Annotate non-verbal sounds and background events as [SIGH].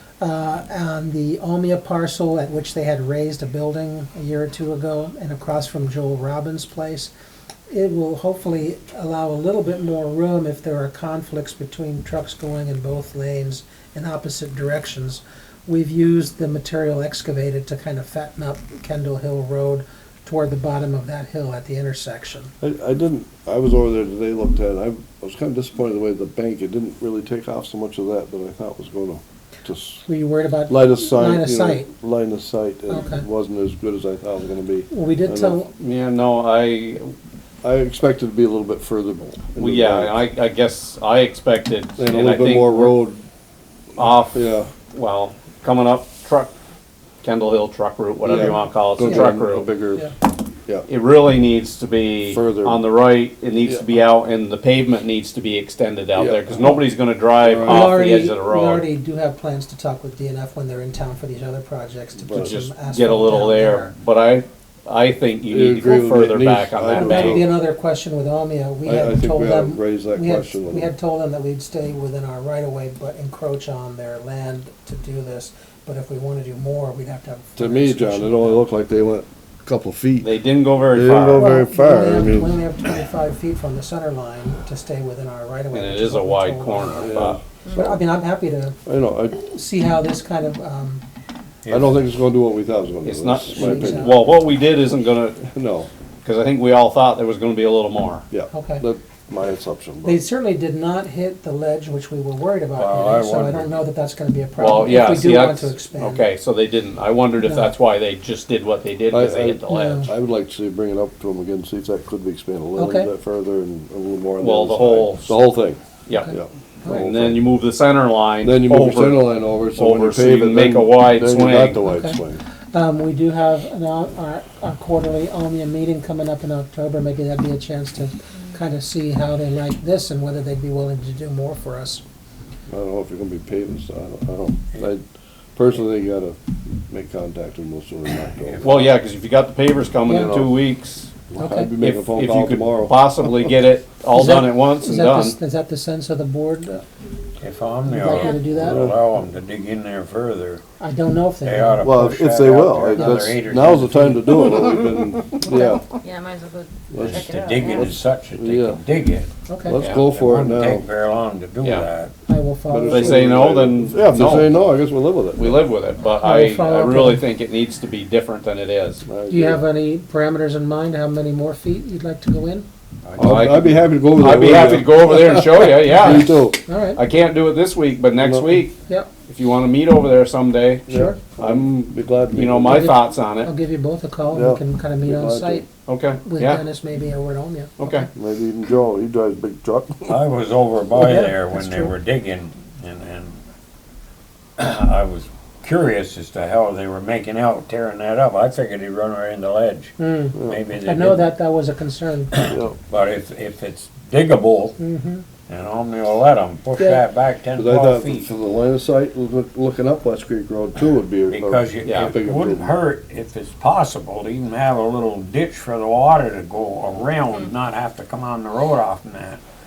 uh, on the Almia parcel at which they had raised a building a year or two ago and across from Joel Robbins' place. It will hopefully allow a little bit more room if there are conflicts between trucks going in both lanes in opposite directions. We've used the material excavated to kind of fatten up Kendall Hill Road toward the bottom of that hill at the intersection. I, I didn't, I was over there today, looked at it, I was kinda disappointed the way the bank, it didn't really take off so much of that that I thought was gonna just Were you worried about? line of sight. Line of you know, sight. Line of sight, Okay. it wasn't as good as I thought it was gonna be. Well, we did And tell, Yeah, no, I, I expected to be a little bit further. into well, the yeah, I, bank. I guess I expected. And a I little bit think more we're road, Off, yeah. well, coming up truck, Kendall Hill truck route, whatever you yeah, wanna call it, go the truck down a route. Bigger, yeah, yeah, It really needs to be Further. on the right, it needs to Yeah. be out and the pavement needs to be extended out Yeah. there, cause nobody's gonna drive Right. we off the already, edge we of the road. already do have plans to talk with DNF when they're in town for these other projects to But put Just some asphalt get a little down there, but I, I think you I need to agree go with you. It further needs- back on I that do That would be bank. another question with Omia. We I, I had think told we ought to them, raise that we had, question with we them. had told them that we'd stay within our right of way, but encroach on their land to do this. But if we wanna do more, we'd have to have. To me, John, it only looked like they went a couple feet. They didn't go They very didn't go far very Well, we far, only I have- mean- We only have twenty-five feet from the center line to stay within our right of and way. it which is a what we wide told them. corner, Yeah. but. But I mean, I'm happy to I know, I, see how this kind of, um, I don't think it's gonna do what we thought it was gonna do. It's not, That's my opinion. well, what we did isn't gonna, No, because I think we all thought there was gonna be a little more. yeah, Okay. that's my assumption. but- They certainly did not hit the ledge, which we were worried Well, about, hitting, I so I wondered. don't know that that's gonna be a problem. Well, yeah, If we see, do want that's, to expand. okay, so they didn't, I wondered if No. that's why they just did what they did, because I- I- they hit the ledge. I would like to see, bring it up to them again, see if that could be expanded a little Okay. bit further and a little more. on Well, other the side. whole- The whole thing, Yeah, yeah. The whole and then thing. you move the center line Then you move the center over. line over, so when you over, so pave you it, make then, a wide then you got swing. the wide Okay. swing. Um, we do have an, o- our, our quarterly Omnia meeting coming up in October, maybe that'd be a chance to kind of see how they like this and whether they'd be willing to do more for us. I don't know if you're gonna be paving, so I don't, I don't, I personally gotta make contact with them, most of them not Well, yeah, because if you got the pavers coming in Yeah. two weeks, going. okay. I'd be if, making a if phone you call could tomorrow. [LAUGHS] possibly get it all Is that- done at once Is and that the s- done. Is that the sense of the board? If I'm Would like you to do that? allow them to dig in there further, I don't know if they they are. ought to Well, if- push if that they out will, there I- another that's, eight or now's the ten time to do it, we've been, [LAUGHS] yeah, Yeah, might as well go Let's check feet. it To out. dig it yeah. as such that they Yeah. can dig it. Okay, let's Yeah. go It for it wouldn't now. Take very long to do Yeah. that. I will follow. If they suit. say no, then Yeah, if they no. say no, I guess we'll live with it. We live with it, but I will I, follow I up with really them. think it needs to be different than it is. Do I you agree. have any parameters in mind, how many more feet you'd like to go in? I'd I'd be happy to go over there. I'd be with happy you. to go over there and show [LAUGHS] you, Me yeah. too. All right, I can't do it this week, but next No. week, yep, if you wanna meet over there someday, sure. I'm, Be glad. to you meet know, you. my thoughts on I'll it. give you both a call, Yeah. we can kind of meet We'd on like to. site Okay, with yeah, Dennis maybe over at Omnia. okay. Maybe even Joe, he drives a big [LAUGHS] truck. I was over by Oh, Yeah, there that's when they true. were digging and, and [CLEARS THROAT] I was curious as to how they were making out tearing that up. I figured he'd run right into the ledge. Hmm. Maybe they I know didn't. that that was a concern. Yeah. But if, if it's diggable Mhm. and Omni will let them push Yeah. that back ten, Cause I thought twelve from feet. the line of sight, loo- looking up West Creek Road too would be. a- Because you- Yeah. it wouldn't hurt if it's possible to even have a little ditch for the water to go around, not have to come on the road off and that.